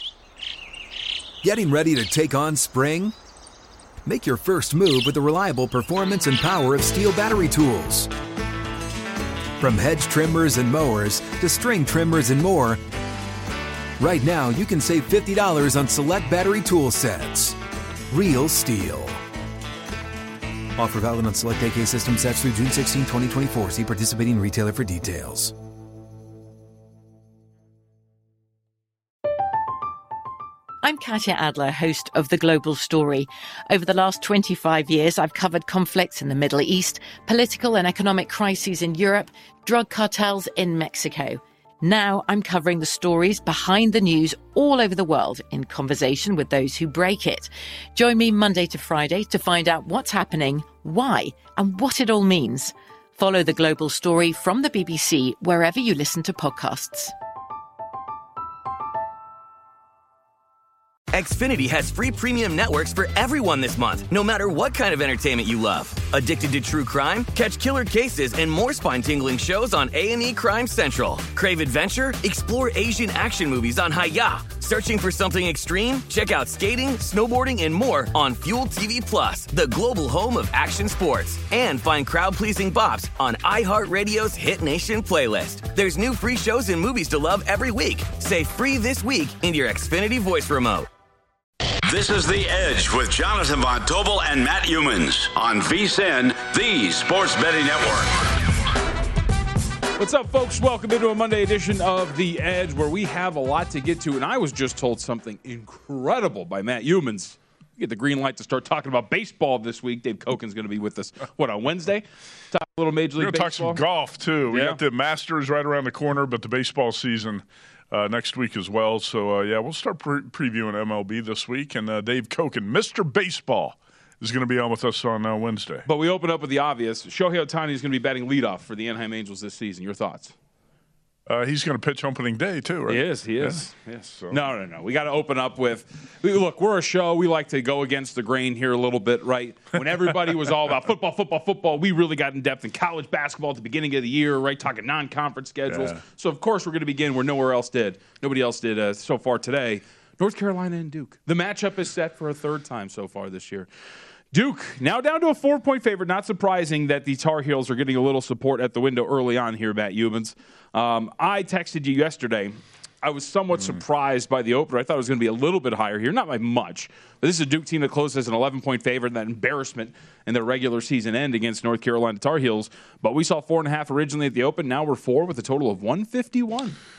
Getting ready to take on spring? Make your first move with the reliable performance and power of STIHL battery tools. From hedge trimmers and mowers to string trimmers and more, right now you can save $50 on select battery tool sets. Real STIHL. Offer valid on select AK system sets through June 16, 2024. See participating retailer for details. I'm Katya Adler, host of The Global Story. Over the last 25 years, I've covered conflicts in the Middle East, political and economic crises in Europe, drug cartels in Mexico. Now I'm covering the stories behind the news all over the world in conversation with those who break it. Join me Monday to Friday to find out what's happening, why, and what it all means. Follow The Global Story from the BBC wherever you listen to podcasts. Xfinity has free premium networks for everyone this month, no matter what kind of entertainment you love. Addicted to true crime? Catch killer cases and more spine-tingling shows on A&E Crime Central. Crave adventure? Explore Asian action movies on Hi-YAH. Searching for something extreme? Check out skating, snowboarding, and more on Fuel TV Plus, the global home of action sports. And find crowd-pleasing bops on iHeartRadio's Hit Nation playlist. There's new free shows and movies to love every week. Say free this week in your Xfinity voice remote. This is The Edge with Jonathan Von Tobel and Matt Youmans on VSIN, the Sports Betting Network. What's up, folks? Welcome into a Monday edition of The Edge where we have a lot to get to. And I was just told something incredible by Matt Youmans. We get the green light to start talking about baseball this week. Dave Cokin's going to be with us, what, on Wednesday? Talk a little Major League We're going to talk some golf, too. We Yeah. got the Masters right around the corner, but the baseball season uh, next week as well. So, uh, yeah, we'll start pre- previewing MLB this week. And uh, Dave Cokin, Mr. Baseball, is going to be on with us on uh, Wednesday. But we open up with the obvious. Shohei Ohtani is going to be batting leadoff for the Anaheim Angels this season. Your thoughts? Uh, he's going to pitch opening day, too, right? He is. He is. Yes. So- No, no, no. We got to open up with. Look, we're a show. We like to go against the grain here a little bit, right? When everybody was all about football, football, football, we really got in depth in college basketball at the beginning of the year, right? Talking non-conference schedules. Yeah. So of course we're going to begin where nowhere else did. Nobody else did uh, so far today. North Carolina and Duke. The matchup is set for a third time so far this year. Duke now down to a four point favorite. Not surprising that the Tar Heels are getting a little support at the window early on here, Matt Youmans. Um, I texted you yesterday. I was somewhat surprised by the opener. I thought it was going to be a little bit higher here, not by much. But this is a Duke team that closed as an 11 point favorite and that embarrassment in their regular season end against North Carolina Tar Heels. But we saw four and a half originally at the open. Now we're four with a total of 151.